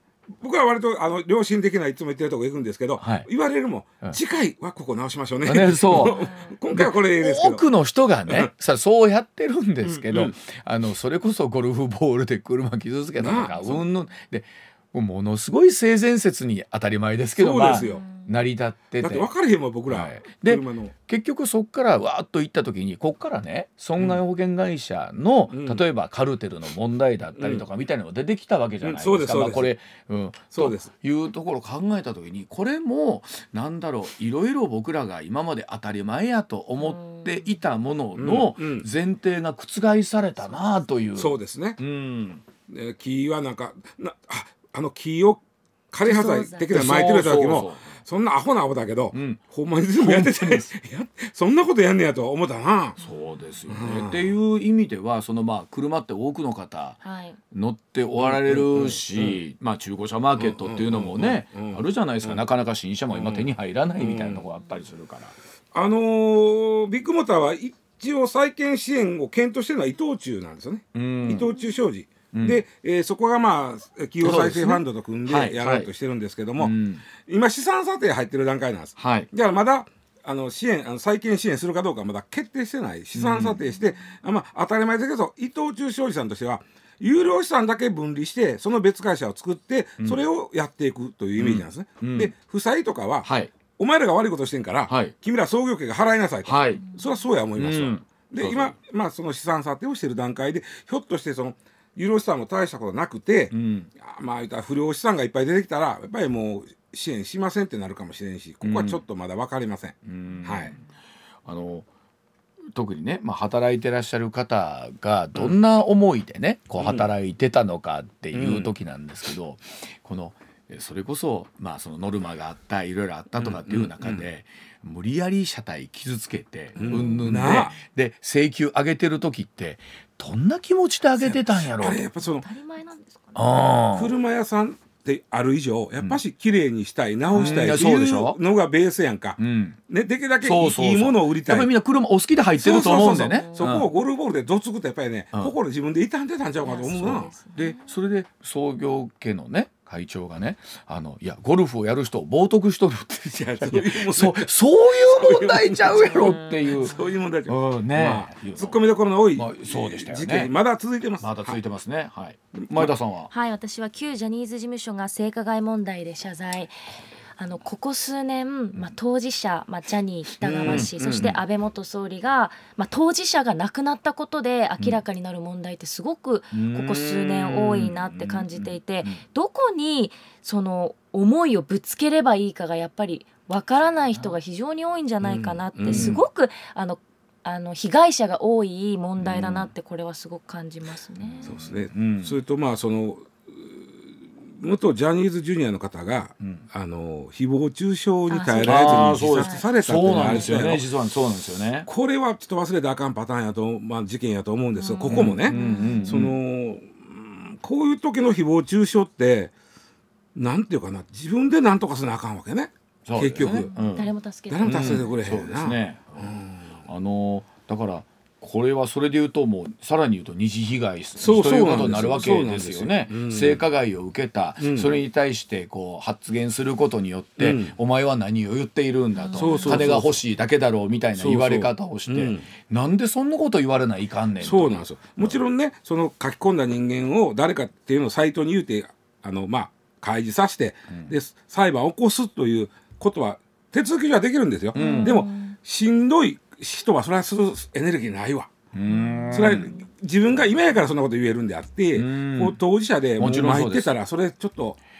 僕は割とあの良心的ないつも言ってるとこ行くんですけど、はい、言われるも、うん、次回はここ直しましょうね。ねそう。今回はこれです多くの人がねさそうやってるんですけど、うん。うん、あのそれこそゴルフボールで車傷つけたとかうんぬん。でものすごい性善説に当たり前ですけど成り立ってて。だって分かれへんもん僕ら、はい、で結局そこからわーっと行った時にこっからね損害保険会社の、うん、例えばカルテルの問題だったりとかみたいなのが出てきたわけじゃないですか、うん、まあ、これ、うん、そうです。というところを考えた時にこれもなんだろういろいろ僕らが今まで当たり前やと思っていたものの前提が覆されたなという。そうですね、うん、木はなんかなああの木を枯葉剤的な巻いてる時もそんなアホなアホだけど、うん、ほんまに全部やってて そんなことやんねやと思ったな。そうですよね、うん、っていう意味ではそのまあ車って多くの方乗っておられるし、まあ中古車マーケットっていうのもね、あるじゃないですか、なかなか新車も今手に入らないみたいなとこあったりするから。あのー、ビッグモーターは一応再建支援を検討してるのは伊藤忠なんですよね、伊藤忠商事で、えー、そこがまあ企業再生ファンドと組んでやろうとしてるんですけども、今資産査定入ってる段階なんです。はい、だからまだあの支援あの再建支援するかどうかまだ決定してない資産査定して、うん、まあ、当たり前ですけど伊藤忠商事さんとしては有料資産だけ分離してその別会社を作ってそれをやっていくというイメージなんですね。うん、で負債とかは、はい、お前らが悪いことしてんから、はい、君ら創業家が払いなさいと、はい、それはそうや思いますわ。で今、まあ、その資産査定をしている段階でひょっとしてその有料資産も大したことなくて、うん、まあ不良資産がいっぱい出てきたらやっぱりもう支援しませんってなるかもしれんしここはちょっとまだ分かりません。うん、はい。あの特にね、まあ、働いてらっしゃる方がどんな思いでね、うん、こう働いてたのかっていう時なんですけど、うん、このそれこそ、まあ、そのノルマがあったいろいろあったとかっていう中で、無理やり車体傷つけてうん。ぬんでで請求上げてる時ってどんな気持ちで上げてたんやろあれやっぱその当たり前なんですかね。車屋さんである以上やっぱし綺麗にしたい、直したいっていうのがベースやんか、うん、ね、できるだけいいものを売りたい。やっぱりみんな車お好きで入ってると思うんでね。そこをゴルフボールでどつくとやっぱりね、心自分で傷んでたんちゃうかと思うな。でそれで創業家のね会長がねあのいやゴルフをやる人を冒涜しとるってそう そういう問題ちゃうやろっていう。そういう問題ちゃう、うんねまあ、突っ込みどころの多い、まあ、そうでしたよね。まだ続いてます。まだ続いてますね。はい、前田さんは？はい私は旧ジャニーズ事務所が性加害問題で謝罪あのここ数年、まあ、当事者、まあ、ジャニー喜多川氏、そして安倍元総理が、まあ、当事者が亡くなったことで明らかになる問題ってすごくここ数年多いなって感じていてどこにその思いをぶつければいいかがやっぱりわからない人が非常に多いんじゃないかなってすごくあのあの被害者が多い問題だなってこれはすごく感じますね。そうですね、うん、それとまあその元ジャニーズジュニアの方が、うん、あの誹謗中傷に耐えられずに自殺されたっていうのがあるんですよね。実はそうなんですよね。これはちょっと忘れてあかんパターンやと、まあ、事件やと思うんですよ、ここもね、そのこういう時の誹謗中傷ってなんていうかな自分で何とかせなあかんわけね。結局、誰も助け誰も助けてくれへんな、そうですね、あのだからこれはそれで言うともうさらに言うと二次被害そうということになるわけでですよね。よ。うん。性加害を受けた、うん。それに対してこう発言することによって、うん。お前は何を言っているんだと、金が欲しいだけだろうみたいな言われ方をして、なんでそんなこと言われないかんねんと。そうなんですよ。もちろんねその書き込んだ人間を誰かっていうのをサイトに言うてあのまあ開示させて、で裁判を起こすということは手続き上はできるんですよ、でもしんどい人はそれはするエネルギーないわ。それは自分が今やからそんなこと言えるんであって、う当事者でもうもちろんそうです参ってたらそれちょっと